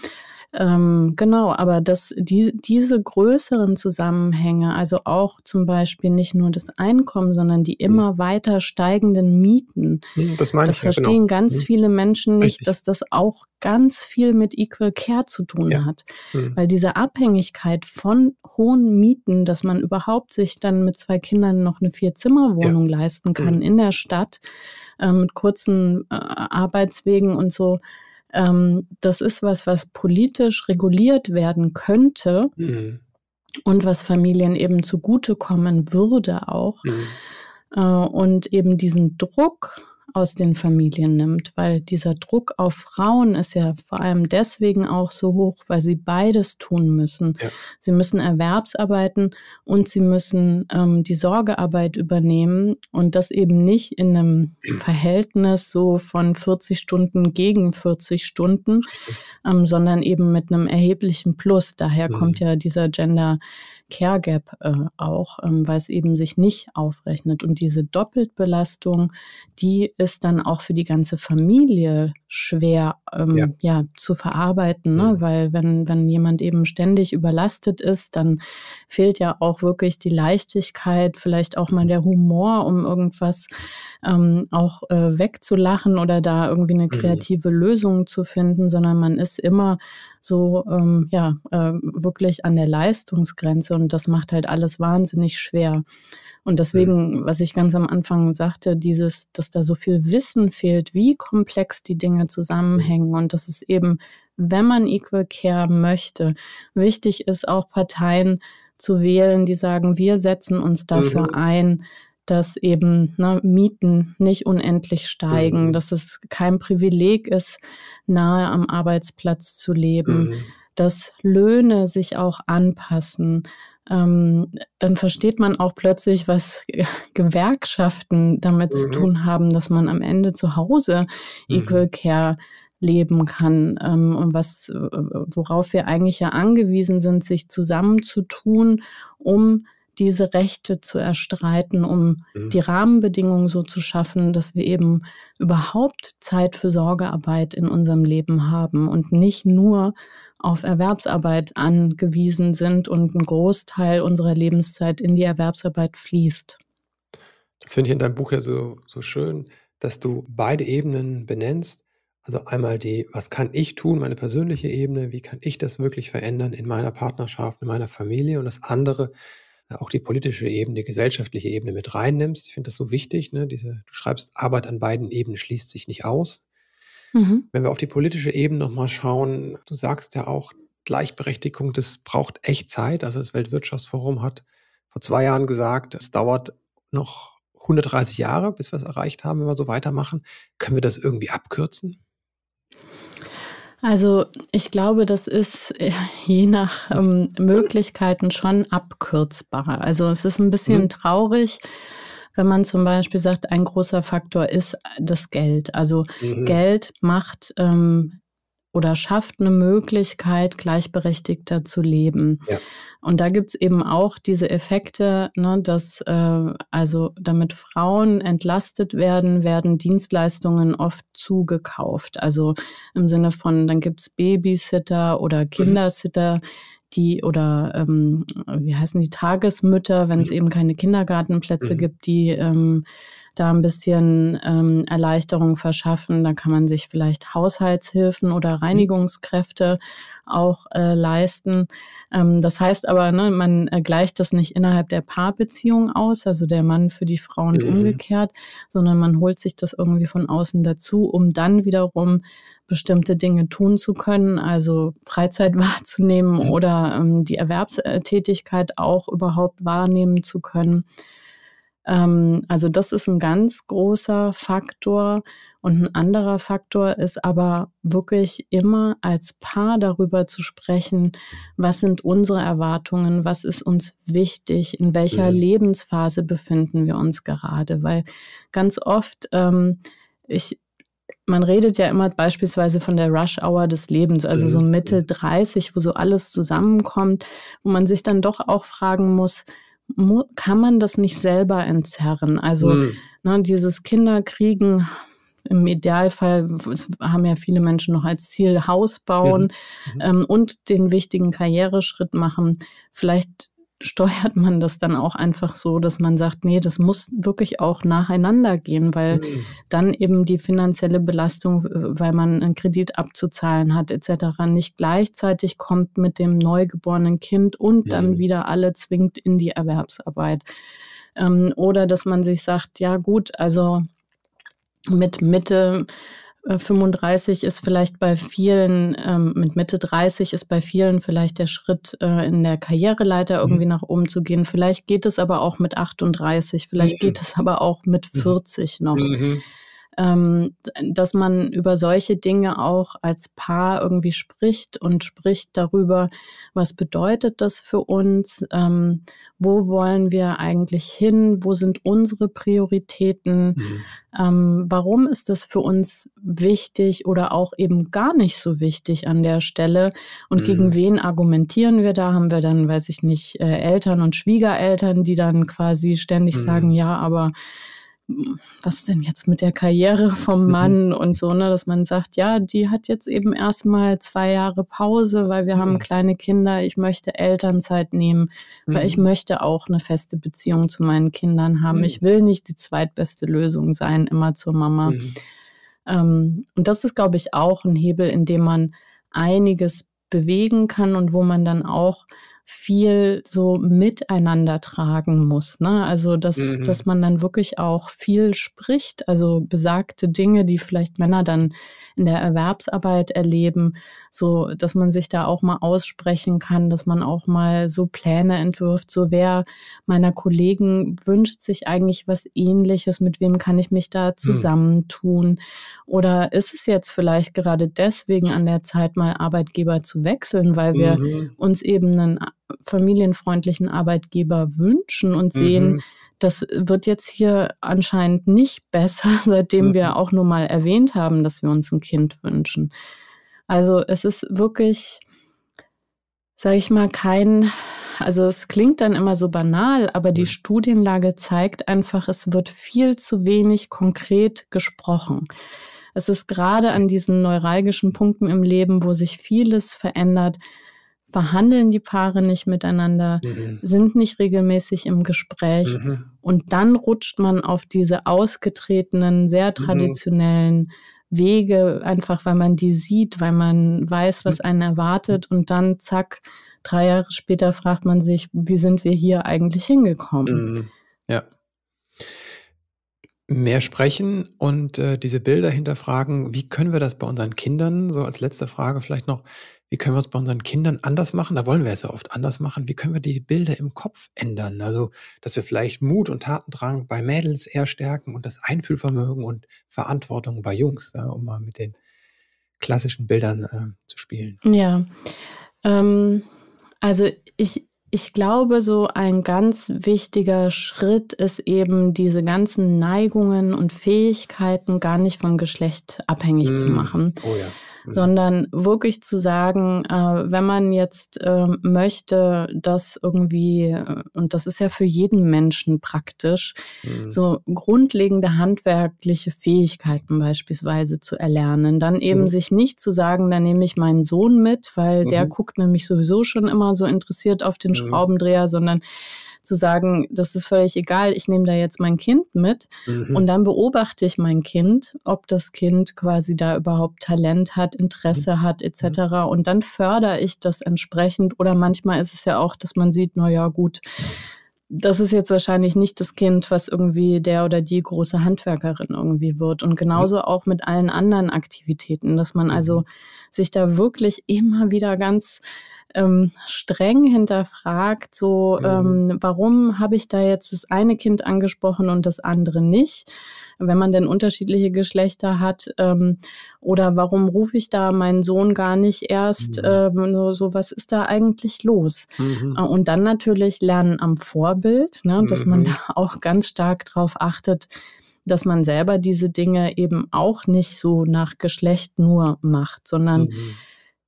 Ähm, genau, aber das, die, diese größeren Zusammenhänge, also auch zum Beispiel nicht nur das Einkommen, sondern die mhm. immer mhm. weiter steigenden Mieten, mhm, das, meine das ich, verstehen ja, genau. ganz mhm. viele Menschen nicht, Richtig. dass das auch ganz viel mit Equal Care zu tun ja. hat. Mhm. Weil diese Abhängigkeit von hohen Mieten, dass man überhaupt sich dann mit zwei Kindern noch eine Vier-Zimmer-Wohnung ja. leisten kann mhm. in der Stadt, äh, mit kurzen äh, Arbeitswegen und so, ähm, das ist was, was politisch reguliert werden könnte mhm. und was Familien eben zugutekommen würde auch. Mhm. Äh, und eben diesen Druck aus den Familien nimmt, weil dieser Druck auf Frauen ist ja vor allem deswegen auch so hoch, weil sie beides tun müssen. Ja. Sie müssen Erwerbsarbeiten und sie müssen ähm, die Sorgearbeit übernehmen und das eben nicht in einem Verhältnis so von 40 Stunden gegen 40 Stunden, ähm, sondern eben mit einem erheblichen Plus. Daher mhm. kommt ja dieser Gender Care Gap äh, auch, ähm, weil es eben sich nicht aufrechnet. Und diese Doppeltbelastung, die ist dann auch für die ganze Familie schwer ähm, ja. ja. zu verarbeiten, ne? Mhm. weil wenn, wenn jemand eben ständig überlastet ist, dann fehlt ja auch wirklich die Leichtigkeit, vielleicht auch mal der Humor, um irgendwas ähm, auch äh, wegzulachen oder da irgendwie eine mhm. kreative mhm. Lösung zu finden, sondern man ist immer so ähm, ja äh, wirklich an der Leistungsgrenze und das macht halt alles wahnsinnig schwer. Und deswegen, was ich ganz am Anfang sagte, dieses, dass da so viel Wissen fehlt, wie komplex die Dinge zusammenhängen und dass es eben, wenn man Equal Care möchte, wichtig ist, auch Parteien zu wählen, die sagen, wir setzen uns dafür mhm. ein, dass eben ne, Mieten nicht unendlich steigen, mhm. dass es kein Privileg ist, nahe am Arbeitsplatz zu leben, mhm. dass Löhne sich auch anpassen. Ähm, dann versteht man auch plötzlich, was Gewerkschaften damit mhm. zu tun haben, dass man am Ende zu Hause mhm. Equal Care leben kann ähm, und was, worauf wir eigentlich ja angewiesen sind, sich zusammenzutun, um diese Rechte zu erstreiten, um mhm. die Rahmenbedingungen so zu schaffen, dass wir eben überhaupt Zeit für Sorgearbeit in unserem Leben haben und nicht nur auf Erwerbsarbeit angewiesen sind und ein Großteil unserer Lebenszeit in die Erwerbsarbeit fließt. Das finde ich in deinem Buch ja so, so schön, dass du beide Ebenen benennst. Also einmal die, was kann ich tun, meine persönliche Ebene, wie kann ich das wirklich verändern in meiner Partnerschaft, in meiner Familie und das andere, auch die politische Ebene, die gesellschaftliche Ebene mit reinnimmst. Ich finde das so wichtig. Ne? Diese, du schreibst, Arbeit an beiden Ebenen schließt sich nicht aus. Mhm. Wenn wir auf die politische Ebene nochmal schauen, du sagst ja auch, Gleichberechtigung, das braucht echt Zeit. Also das Weltwirtschaftsforum hat vor zwei Jahren gesagt, es dauert noch 130 Jahre, bis wir es erreicht haben, wenn wir so weitermachen. Können wir das irgendwie abkürzen? Also ich glaube, das ist äh, je nach ähm, Möglichkeiten schon abkürzbar. Also es ist ein bisschen mhm. traurig, wenn man zum Beispiel sagt, ein großer Faktor ist das Geld. Also mhm. Geld macht ähm, oder schafft eine Möglichkeit, gleichberechtigter zu leben. Ja. Und da gibt's eben auch diese Effekte, ne, dass äh, also damit Frauen entlastet werden, werden Dienstleistungen oft zugekauft. Also im Sinne von, dann gibt's Babysitter oder mhm. Kindersitter. Die oder ähm, wie heißen die Tagesmütter, wenn es mhm. eben keine Kindergartenplätze mhm. gibt, die ähm, da ein bisschen ähm, Erleichterung verschaffen. Da kann man sich vielleicht Haushaltshilfen oder mhm. Reinigungskräfte auch äh, leisten. Ähm, das heißt aber, ne, man äh, gleicht das nicht innerhalb der Paarbeziehung aus, also der Mann für die Frau und mhm. umgekehrt, sondern man holt sich das irgendwie von außen dazu, um dann wiederum bestimmte Dinge tun zu können, also Freizeit wahrzunehmen mhm. oder ähm, die Erwerbstätigkeit auch überhaupt wahrnehmen zu können. Ähm, also das ist ein ganz großer Faktor. Und ein anderer Faktor ist aber wirklich immer als Paar darüber zu sprechen, was sind unsere Erwartungen, was ist uns wichtig, in welcher mhm. Lebensphase befinden wir uns gerade. Weil ganz oft, ähm, ich, man redet ja immer beispielsweise von der Rush Hour des Lebens, also so mhm. Mitte 30, wo so alles zusammenkommt, wo man sich dann doch auch fragen muss, kann man das nicht selber entzerren? Also mhm. ne, dieses Kinderkriegen, im Idealfall haben ja viele Menschen noch als Ziel Haus bauen mhm. ähm, und den wichtigen Karriereschritt machen. Vielleicht steuert man das dann auch einfach so, dass man sagt, nee, das muss wirklich auch nacheinander gehen, weil mhm. dann eben die finanzielle Belastung, weil man einen Kredit abzuzahlen hat etc., nicht gleichzeitig kommt mit dem neugeborenen Kind und mhm. dann wieder alle zwingt in die Erwerbsarbeit. Ähm, oder dass man sich sagt, ja gut, also mit Mitte 35 äh, ist vielleicht bei vielen, ähm, mit Mitte 30 ist bei vielen vielleicht der Schritt äh, in der Karriereleiter irgendwie mhm. nach oben zu gehen. Vielleicht geht es aber auch mit 38, vielleicht mhm. geht es aber auch mit 40 mhm. noch. Mhm ähm, dass man über solche Dinge auch als Paar irgendwie spricht und spricht darüber, was bedeutet das für uns, ähm, wo wollen wir eigentlich hin, wo sind unsere Prioritäten, mhm. ähm, warum ist das für uns wichtig oder auch eben gar nicht so wichtig an der Stelle und mhm. gegen wen argumentieren wir da? Haben wir dann, weiß ich nicht, äh, Eltern und Schwiegereltern, die dann quasi ständig mhm. sagen, ja, aber was denn jetzt mit der Karriere vom mhm. Mann und so, ne, dass man sagt, ja, die hat jetzt eben erstmal zwei Jahre Pause, weil wir mhm. haben kleine Kinder, ich möchte Elternzeit nehmen, mhm. weil ich mhm. möchte auch eine feste Beziehung zu meinen Kindern haben. Mhm. Ich will nicht die zweitbeste Lösung sein, immer zur Mama. Mhm. Ähm, und das ist, glaube ich, auch ein Hebel, in dem man einiges bewegen kann und wo man dann auch viel so miteinander tragen muss. Ne? Also, dass, mhm. dass man dann wirklich auch viel spricht, also besagte Dinge, die vielleicht Männer dann in der Erwerbsarbeit erleben, so dass man sich da auch mal aussprechen kann, dass man auch mal so Pläne entwirft, so wer meiner Kollegen wünscht sich eigentlich was ähnliches, mit wem kann ich mich da hm. zusammentun? Mhm. Oder ist es jetzt vielleicht gerade deswegen an der Zeit, mal Arbeitgeber zu wechseln, weil wir mhm. uns eben einen familienfreundlichen Arbeitgeber wünschen und sehen, mhm. Das wird jetzt hier anscheinend nicht besser, seitdem mhm. wir auch nur mal erwähnt haben, dass wir uns ein Kind wünschen. Also es ist wirklich, sage ich mal, kein, also es klingt dann immer so banal, aber die mhm. Studienlage zeigt einfach, es wird viel zu wenig konkret gesprochen. Es ist gerade an diesen neuralgischen Punkten im Leben, wo sich vieles verändert, verhandeln die Paare nicht miteinander, mhm. sind nicht regelmäßig im Gespräch mhm. und dann rutscht man auf diese ausgetretenen, sehr mhm. traditionellen mhm. Wege, einfach weil man die sieht, weil man weiß, was mhm. einen erwartet und dann zack, drei Jahre später fragt man sich, wie sind wir hier eigentlich hingekommen? Mhm. Ja. Mehr sprechen und äh, diese Bilder hinterfragen, wie können wir das bei unseren Kindern, so als letzte Frage vielleicht noch, wie können wir es bei unseren Kindern anders machen? Da wollen wir es ja oft anders machen. Wie können wir die Bilder im Kopf ändern? Also, dass wir vielleicht Mut und Tatendrang bei Mädels eher stärken und das Einfühlvermögen und Verantwortung bei Jungs, ja, um mal mit den klassischen Bildern äh, zu spielen. Ja, ähm, also ich, ich glaube, so ein ganz wichtiger Schritt ist eben, diese ganzen Neigungen und Fähigkeiten gar nicht vom Geschlecht abhängig mm. zu machen. Oh ja. Mhm. sondern wirklich zu sagen, äh, wenn man jetzt äh, möchte, dass irgendwie, äh, und das ist ja für jeden Menschen praktisch, mhm. so grundlegende handwerkliche Fähigkeiten beispielsweise zu erlernen, dann eben mhm. sich nicht zu sagen, da nehme ich meinen Sohn mit, weil der mhm. guckt nämlich sowieso schon immer so interessiert auf den mhm. Schraubendreher, sondern zu sagen, das ist völlig egal, ich nehme da jetzt mein Kind mit mhm. und dann beobachte ich mein Kind, ob das Kind quasi da überhaupt Talent hat, Interesse mhm. hat etc. Mhm. Und dann fördere ich das entsprechend oder manchmal ist es ja auch, dass man sieht, na ja, gut, das ist jetzt wahrscheinlich nicht das Kind, was irgendwie der oder die große Handwerkerin irgendwie wird. Und genauso auch mit allen anderen Aktivitäten, dass man also mhm sich da wirklich immer wieder ganz ähm, streng hinterfragt, so ähm, warum habe ich da jetzt das eine Kind angesprochen und das andere nicht? Wenn man denn unterschiedliche Geschlechter hat? Ähm, oder warum rufe ich da meinen Sohn gar nicht erst? Mhm. Ähm, so, so, was ist da eigentlich los? Mhm. Äh, und dann natürlich lernen am Vorbild, ne, dass mhm. man da auch ganz stark drauf achtet, dass man selber diese Dinge eben auch nicht so nach Geschlecht nur macht, sondern mhm.